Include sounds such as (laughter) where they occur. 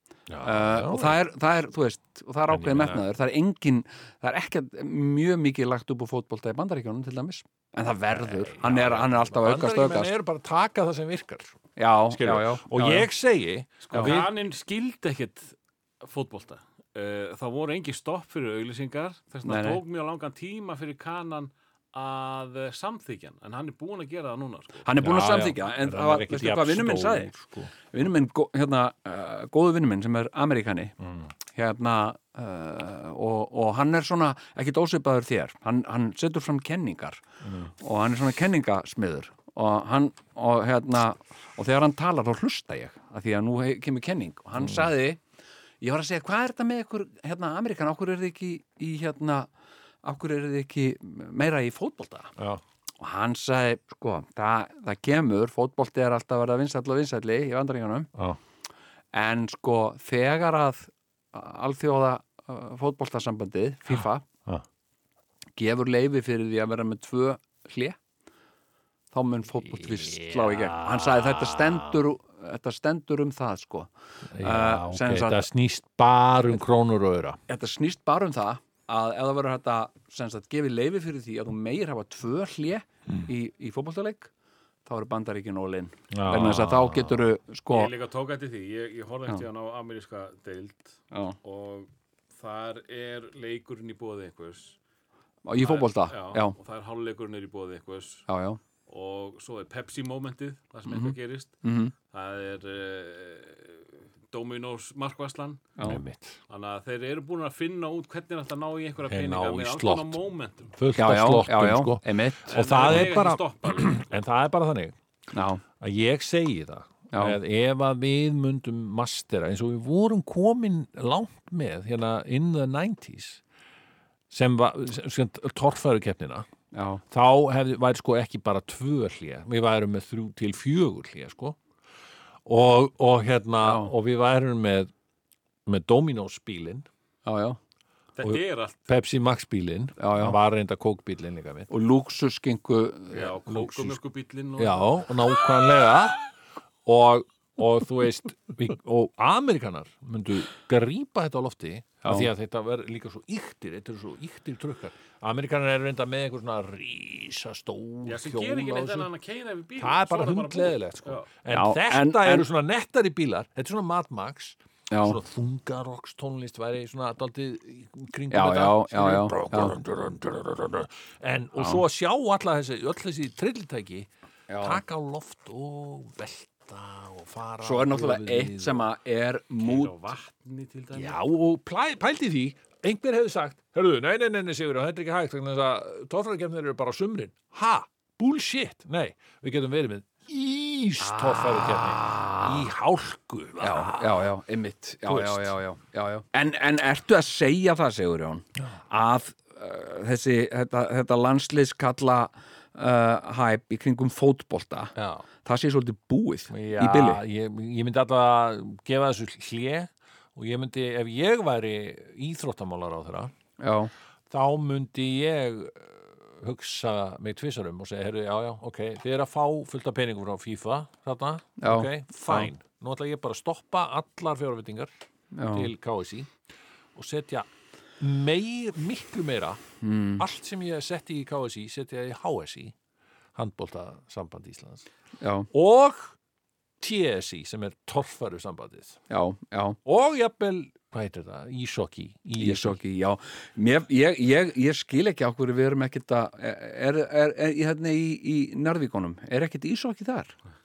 Ah, já, uh, og það er, það er, þú veist, og það En er ég ákveðið meina- metnaður, það er engin, það er ekki mjög mikið lagt upp úr fótbolta í bandaríkjónum til dæmis, en það verður, hann, er, hann er alltaf að aukast, Bandaríkjamenn aukast, eru bara að taka það sem virkar já, já, skilur. já, og já, ég segi Sko, við- Kaninn skildi ekkit fótbolta. Uh, það voru engi stopp fyrir auglýsingar, þess Nei, að nei. tók mjög langan tíma fyrir kanan að eh, samþykja hann, en hann er búinn að gera það núna. Sko. Hann er búin að Já, samþykja, já. en Hann það var, er ekkit veistu jafn hvað vinnum minn stór, sagði? sko. Vinnum minn, gó- hérna, uh, góðu vinnum minn sem er Amerikani, hérna, uh, og, og hann er svona, ekki dósipaður þér, hann, hann setur fram kenningar og hann er svona kenningasmiður og hann, og hérna, og þegar hann talar þá hlusta ég, að því að nú he- kemur kenning og hann sagði, ég var að segja, hvað er þetta með ykkur, hérna, Amerikan, okkur er þið ekki í, hérna, okkur er þið ekki meira í fótbolta? já, og hann sagði, sko, það, það kemur, fótbolti er alltaf að verða vinsall og vinsalli í vandaringunum, já, en sko, þegar að alþjóða uh, fótboltasambandið, FIFA, Já. gefur leifi fyrir því að vera með tvö hlje, þá mun fótbolti við slá í gegn. Hann sagði, þetta stendur, þetta stendur um það, sko. já Eh, ok, sem sagt- það snýst bara um krónur og öra Þetta snýst bara um það að ef það verður þetta, sem sagt, gefið leifi fyrir því að þú meir hafa tvö hlje Mm. í, í fótboltaleik, þá eru bandaríkin ólinn vegna þess að þá getur sko Ég líka tók eftir því, ég, ég horfði eftir hann á ameríska deild já, og þar er leikurinn í bóði einhvers. í fótbolta Það er- já, Og það er hálfleikurinn er í bóði einhvers já, já, og svo er Pepsi momentið, það sem eitthvað gerist. Mhm. Það er uh, Dominos markvæslan. Einmitt. Þannig að þeir eru búin að finna út hvernig þetta ná í einhverja Þeir ná peninga í með slott. ákveðna momentum. fullt já, af já, já, slottum já, sko. einmitt og það mega er ekki bara (clears throat) stoppa. en það er bara þannig já, að ég segi það Já. að ef að við mundum mastera eins og við vorum komin langt með hérna in the 90s sem var sem, sem torfæru keppnina já, þá hefði, væri sko ekki bara tvö hlje við værum með þrjú til fjögur hlje sko og, og hérna Já. og við værum með með Dominos bílinn já, já Þetta er allt, Pepsi Max bílinn Já, já. það var reynda Coke bílinn líka við og lúksuskingu já, kókumökkubíllinn og... Já, og nákvæmlega og, og þú veist við, og Amerikanar myndu grípa þetta á lofti af því að þetta verður líka svo yktir þetta eru svo yktir trukkar Amerikanar er reynda með einhver svona rísastór Já, sem hjól á gerir ekki neitt þessu. en hann að keira yfir bíl. það er bara hundleðilegt sko. en Já, þetta en- en- eru svona nettari bílar þetta er svona Mad Max Já. svona þungarokks tónlist væri svona daldið kringum Já, já, já, já, skilur. en og svo að sjá alla þessi öll þessi trillitæki Já. taka á loft og velta og fara Svo er náttúrulega höfuðið eitt sem að er mút og vatni til dæmis Já, og plæ- pældi því, einhver hefði sagt, hörðu, nei, nei, nei, nei Sigur, þetta er ekki hægt, þannig að tóffarukemnir eru bara á sumrin. Ha, bullshit, nei, við getum verið með ístóffarukemni í hálku. Ah. Ah. já, já, já, einmitt já, Þú já, veist. já, já, já, já. En, en ertu að segja það, segur Jón að uh, þessi, þetta, þetta landsliðskalla uh, hæp í kringum fótbolta Já. það sé svolítið búið Já, í bili Ég, ég myndi alltaf að gefa þessu hlje og ég myndi, ef ég væri íþróttamálar á þeirra, já, þá myndi ég eh, hugsa mig tvisarum og segja, heyrðu, já, já, ok, þið er að fá fullt af peningum frá FIFA, þarna, Já, ok, fæn. Nú ætla ég bara að stoppa allar fjárvitingar já, til KSI og setja meir, miklu meira, Hmm. allt sem ég setti í KSI, setja ég í HSI, handbólta samband Íslands já, og TSI sem er torfaru sambandið já, já og jafnvel, hvað heitir það, ísokki ég svo ekki, já Mér, ég, ég, ég skil ekki á hverju við erum ekkert að er, er, er, í hérna í, í Narvíkonum, er ekkert í svo ekki þar